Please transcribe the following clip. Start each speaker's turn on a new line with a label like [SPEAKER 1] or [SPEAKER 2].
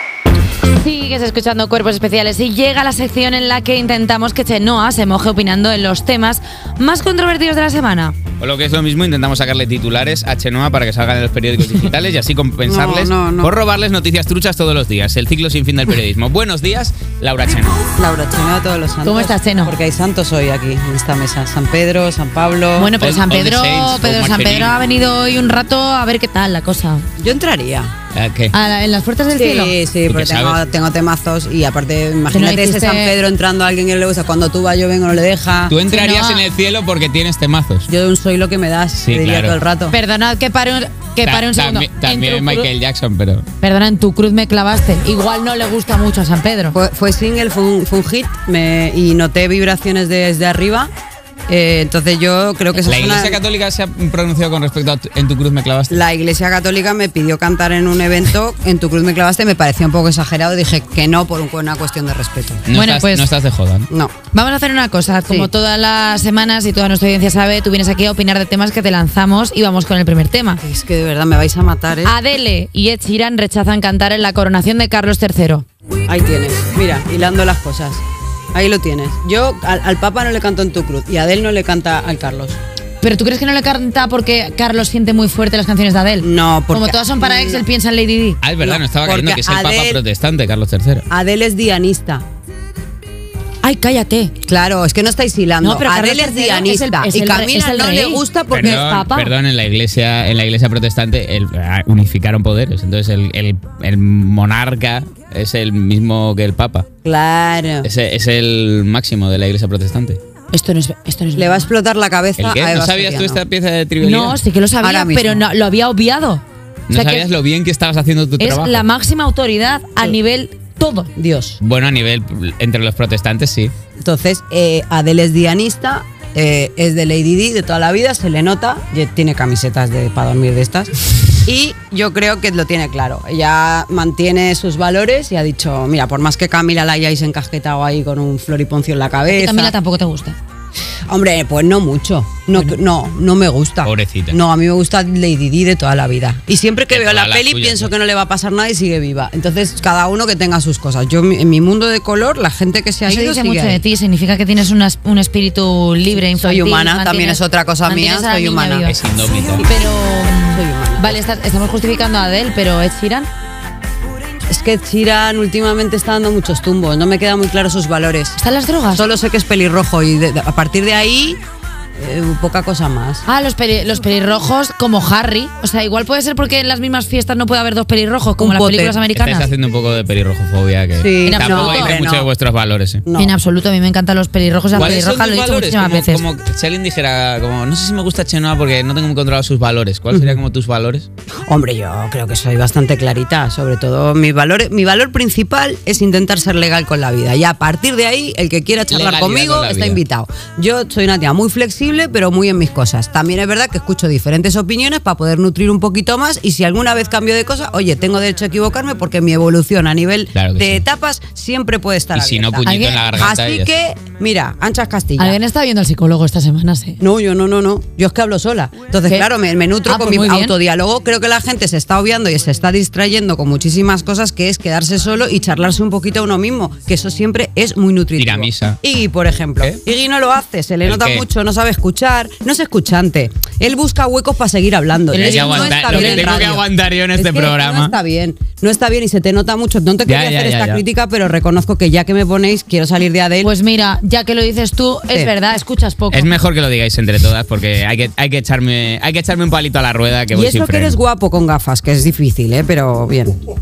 [SPEAKER 1] Sigues escuchando Cuerpos Especiales y llega la sección en la que intentamos que Chenoa se moje opinando en los temas más controvertidos de la semana.
[SPEAKER 2] O lo que es lo mismo, intentamos sacarle titulares a Chenoa para que salgan en los periódicos digitales y así compensarles
[SPEAKER 3] No, no, no.
[SPEAKER 2] por robarles noticias truchas todos los días. El ciclo sin fin del periodismo. Buenos días, Laura Chenoa.
[SPEAKER 3] Laura Chenoa de todos los santos.
[SPEAKER 1] ¿Cómo estás, Cheno?
[SPEAKER 3] Porque hay santos hoy aquí, en esta mesa. San Pedro, San Pablo.
[SPEAKER 1] Bueno, pero
[SPEAKER 2] All-
[SPEAKER 1] San
[SPEAKER 2] all the
[SPEAKER 1] Pedro,
[SPEAKER 2] saints,
[SPEAKER 1] Pedro
[SPEAKER 2] all
[SPEAKER 1] San
[SPEAKER 2] Marcelino.
[SPEAKER 1] Pedro ha venido hoy un rato a ver qué tal la cosa.
[SPEAKER 3] yo entraría.
[SPEAKER 1] Ah,
[SPEAKER 2] ¿A qué?
[SPEAKER 1] A la- en las puertas del cielo.
[SPEAKER 3] Sí, sí,
[SPEAKER 2] ¿Tú
[SPEAKER 3] porque
[SPEAKER 2] qué
[SPEAKER 3] tengo,
[SPEAKER 2] sabes?
[SPEAKER 3] tengo temazos y aparte, imagínate
[SPEAKER 1] hiciste-
[SPEAKER 3] ese San Pedro entrando a alguien que no le gusta. Cuando tú vas, yo vengo, no le deja.
[SPEAKER 2] Tú entrarías
[SPEAKER 1] Chenoa.
[SPEAKER 2] en el cielo porque tienes temazos.
[SPEAKER 3] Yo soy lo que me das,
[SPEAKER 2] Sí,
[SPEAKER 3] te diría
[SPEAKER 2] claro.
[SPEAKER 3] todo el rato.
[SPEAKER 1] Perdonad que pare un, que
[SPEAKER 2] Ta-
[SPEAKER 1] pare un segundo.
[SPEAKER 2] tambi-
[SPEAKER 1] En
[SPEAKER 2] También
[SPEAKER 1] tu
[SPEAKER 2] es
[SPEAKER 1] cruz-
[SPEAKER 2] Michael Jackson, pero.
[SPEAKER 1] Perdona, en tu cruz me clavaste. Igual no le gusta mucho a San Pedro.
[SPEAKER 3] Fue, fue single, fue un, fue un hit me- y noté vibraciones desde arriba. Eh, entonces yo creo que esa
[SPEAKER 2] La
[SPEAKER 3] es una-
[SPEAKER 2] Iglesia Católica se ha pronunciado con respecto a tu- en tu cruz me clavaste.
[SPEAKER 3] La Iglesia Católica me pidió cantar en un evento, en tu cruz me clavaste, me pareció un poco exagerado, dije que no por un- una cuestión de respeto.
[SPEAKER 2] No,
[SPEAKER 1] Bueno,
[SPEAKER 2] estás,
[SPEAKER 1] pues-
[SPEAKER 2] no estás de joda, ¿no?
[SPEAKER 3] No.
[SPEAKER 1] Vamos a hacer una cosa, como todas las semanas y toda nuestra audiencia sabe, tú vienes aquí a opinar de temas que te lanzamos y vamos con el primer tema.
[SPEAKER 3] Es que de verdad me vais a matar, ¿eh?
[SPEAKER 1] Ah. Adele y Ed Sheeran rechazan cantar en la coronación de Carlos III.
[SPEAKER 3] Ahí tienes, mira, hilando las cosas. Ahí lo tienes. Yo al, al Papa no le canto en tu cruz y a Adel no le canta al Carlos.
[SPEAKER 1] ¿Pero tú crees que no le canta porque Carlos siente muy fuerte las canciones de Adele?
[SPEAKER 3] No, porque-
[SPEAKER 1] Como todas son para ex, él
[SPEAKER 3] no.
[SPEAKER 1] piensa en Lady Di.
[SPEAKER 2] Ah, es verdad,
[SPEAKER 3] No,
[SPEAKER 2] no estaba creyendo
[SPEAKER 3] porque
[SPEAKER 2] que es el Papa
[SPEAKER 3] Adele-
[SPEAKER 2] protestante, Carlos III.
[SPEAKER 3] Adel es dianista.
[SPEAKER 1] Ay, cállate.
[SPEAKER 3] Claro, es que no estáis hilando.
[SPEAKER 1] No, pero
[SPEAKER 3] Adel
[SPEAKER 1] Carlos
[SPEAKER 3] es
[SPEAKER 1] III es el-
[SPEAKER 3] dianista
[SPEAKER 1] es el
[SPEAKER 3] y
[SPEAKER 1] re-
[SPEAKER 3] Camila
[SPEAKER 1] es el
[SPEAKER 3] no
[SPEAKER 1] rey.
[SPEAKER 3] le gusta porque
[SPEAKER 1] Pero-
[SPEAKER 3] es
[SPEAKER 2] Perdón,
[SPEAKER 1] papa.
[SPEAKER 2] perdón, en la iglesia, en la iglesia protestante el- ah, unificaron poderes. Entonces el, el- el monarca es el mismo que el papa.
[SPEAKER 3] Claro.
[SPEAKER 2] Es, es el máximo de la iglesia protestante.
[SPEAKER 1] Esto no es, esto no es
[SPEAKER 3] Le va a
[SPEAKER 1] verdad.
[SPEAKER 3] explotar la cabeza
[SPEAKER 1] Ah,
[SPEAKER 2] ¿El qué?
[SPEAKER 3] a
[SPEAKER 2] ¿No
[SPEAKER 3] Eva
[SPEAKER 2] sabías tú
[SPEAKER 3] Soriano.
[SPEAKER 2] esta pieza de trivialidad?
[SPEAKER 1] No, sí que lo sabía,
[SPEAKER 3] Ahora mismo.
[SPEAKER 1] pero no, lo había obviado. O
[SPEAKER 2] ¿No
[SPEAKER 1] sea que
[SPEAKER 2] sabías lo bien que estabas haciendo tu
[SPEAKER 1] es
[SPEAKER 2] trabajo?
[SPEAKER 1] la máxima autoridad a nivel todo.
[SPEAKER 3] Dios.
[SPEAKER 2] Bueno, a nivel entre los protestantes sí.
[SPEAKER 3] Entonces, eh, Adele es dianista, eh, es de Lady Di de toda la vida, se le nota, ye- tiene camisetas de, para dormir de estas. Y yo creo que lo tiene claro. Ella mantiene sus valores y ha dicho, mira, por más que Camila la hayáis encajetado ahí con un floriponcio en la
[SPEAKER 1] Y
[SPEAKER 3] cabeza.
[SPEAKER 1] Camila tampoco te gusta.
[SPEAKER 3] Hombre, pues no mucho. No, no, no me gusta.
[SPEAKER 2] Pobrecita.
[SPEAKER 3] No, a mí me gusta Lady Di de toda la vida. Y siempre que
[SPEAKER 2] De
[SPEAKER 3] veo
[SPEAKER 2] toda
[SPEAKER 3] la
[SPEAKER 2] la
[SPEAKER 3] peli
[SPEAKER 2] suya,
[SPEAKER 3] pienso
[SPEAKER 2] sí.
[SPEAKER 3] que no le va a pasar nada y sigue viva. Entonces, cada uno que tenga sus cosas. Yo mi- en mi mundo de color, la gente que se ha
[SPEAKER 1] Eso
[SPEAKER 3] ido
[SPEAKER 1] dice
[SPEAKER 3] sigue
[SPEAKER 1] mucho
[SPEAKER 3] ahí.
[SPEAKER 1] de ti, significa que tienes un, as- un espíritu libre, infantil.
[SPEAKER 3] humana,
[SPEAKER 1] mantienes-
[SPEAKER 3] también es otra cosa mía,
[SPEAKER 1] mantienes a la
[SPEAKER 3] soy
[SPEAKER 1] niña
[SPEAKER 3] humana.
[SPEAKER 1] viva.
[SPEAKER 2] Es indómita.
[SPEAKER 1] Pero.
[SPEAKER 3] Soy humana.
[SPEAKER 1] Vale, está- estamos justificando a Adele, pero Ed Sheeran.
[SPEAKER 3] Es que Chiran últimamente está dando muchos tumbos, no me quedan muy claros sus valores.
[SPEAKER 1] ¿Están las drogas?
[SPEAKER 3] Solo sé que es pelirrojo y de- de- a partir de ahí, eh, poca cosa más.
[SPEAKER 1] Ah, los, peli- los pelirrojos como Harry. O sea, igual puede ser porque en las mismas fiestas no puede haber dos pelirrojos, como
[SPEAKER 3] Un
[SPEAKER 1] en las
[SPEAKER 3] bote.
[SPEAKER 1] películas
[SPEAKER 2] Estáis
[SPEAKER 1] americanas.
[SPEAKER 2] haciendo un poco de pelirrojofobia que
[SPEAKER 3] Sí,
[SPEAKER 1] no,
[SPEAKER 2] tampoco
[SPEAKER 1] no,
[SPEAKER 2] dice
[SPEAKER 3] hombre,
[SPEAKER 2] mucho
[SPEAKER 3] no.
[SPEAKER 2] de vuestros valores. ¿eh?
[SPEAKER 3] No.
[SPEAKER 1] En absoluto, a mí me encantan los pelirrojos. y Las
[SPEAKER 2] ¿Cuáles son
[SPEAKER 1] pelirrojas
[SPEAKER 2] tus
[SPEAKER 1] lo he dicho muchísimas
[SPEAKER 2] valores?
[SPEAKER 1] veces.
[SPEAKER 2] Como, como si alguien dijera, como, no sé si me gusta Chenoa porque no tengo muy controlados sus valores. ¿Cuáles serían como tus valores?
[SPEAKER 3] Hombre, yo creo que soy bastante clarita, sobre todo mi valor, mi valor principal es intentar ser legal con la vida y a partir de ahí el que quiera charlar
[SPEAKER 2] Legalidad
[SPEAKER 3] conmigo
[SPEAKER 2] con la
[SPEAKER 3] está
[SPEAKER 2] vida.
[SPEAKER 3] invitado. Yo soy una tía muy flexible, pero muy en mis cosas. También es verdad que escucho diferentes opiniones para poder nutrir un poquito más y si alguna vez cambio de cosa, oye, tengo derecho a equivocarme porque mi evolución a nivel
[SPEAKER 2] Claro que
[SPEAKER 3] de
[SPEAKER 2] sí.
[SPEAKER 3] etapas siempre puede estar
[SPEAKER 2] Y si no,
[SPEAKER 3] abierta.
[SPEAKER 1] ¿Alguien?
[SPEAKER 2] puñito en la garganta. y
[SPEAKER 3] Así
[SPEAKER 2] ya está.
[SPEAKER 3] que, mira, anchas Castilla.
[SPEAKER 1] Alguien está viendo al psicólogo esta semana, sí.
[SPEAKER 3] No, yo no, no, no. Yo es que hablo sola. Entonces,
[SPEAKER 1] ¿Qué?
[SPEAKER 3] claro, me, me nutro
[SPEAKER 1] Ah,
[SPEAKER 3] con
[SPEAKER 1] pues muy
[SPEAKER 3] mi
[SPEAKER 1] bien.
[SPEAKER 3] autodiálogo. Creo que la gente se está obviando y se está distrayendo con muchísimas cosas, que es quedarse solo y charlarse un poquito a uno mismo, que eso siempre es muy nutritivo.
[SPEAKER 2] Ir a misa.
[SPEAKER 3] Iggy, por ejemplo.
[SPEAKER 2] ¿Qué?
[SPEAKER 3] Iggy no lo hace, se le
[SPEAKER 2] ¿El
[SPEAKER 3] nota
[SPEAKER 2] qué?
[SPEAKER 3] mucho, no sabe escuchar, no es escuchante. Él busca huecos para seguir hablando.
[SPEAKER 2] Lo que hay
[SPEAKER 3] Él
[SPEAKER 2] que
[SPEAKER 3] no
[SPEAKER 2] aguantar-
[SPEAKER 3] está
[SPEAKER 2] lo
[SPEAKER 3] bien
[SPEAKER 2] que tengo
[SPEAKER 3] en
[SPEAKER 2] que
[SPEAKER 3] radio.
[SPEAKER 2] aguantar yo en
[SPEAKER 3] Es
[SPEAKER 2] este
[SPEAKER 3] que
[SPEAKER 2] programa.
[SPEAKER 3] No está bien, no está bien y se te nota mucho. No te
[SPEAKER 2] Ya,
[SPEAKER 3] quería
[SPEAKER 2] ya,
[SPEAKER 3] hacer
[SPEAKER 2] ya,
[SPEAKER 3] esta
[SPEAKER 2] ya.
[SPEAKER 3] crítica, pero reconozco que ya que me ponéis, quiero salir de Adel.
[SPEAKER 1] Pues mira, ya que lo dices tú, es
[SPEAKER 3] Sí.
[SPEAKER 1] verdad, escuchas poco.
[SPEAKER 2] Es mejor que lo digáis entre todas porque hay que, hay que, echarme, hay que echarme un palito a la rueda que
[SPEAKER 3] y
[SPEAKER 2] voy
[SPEAKER 3] eso
[SPEAKER 2] sin
[SPEAKER 3] que
[SPEAKER 2] freno.
[SPEAKER 3] eres guapo con gafas, que es difícil, ¿eh? pero bien.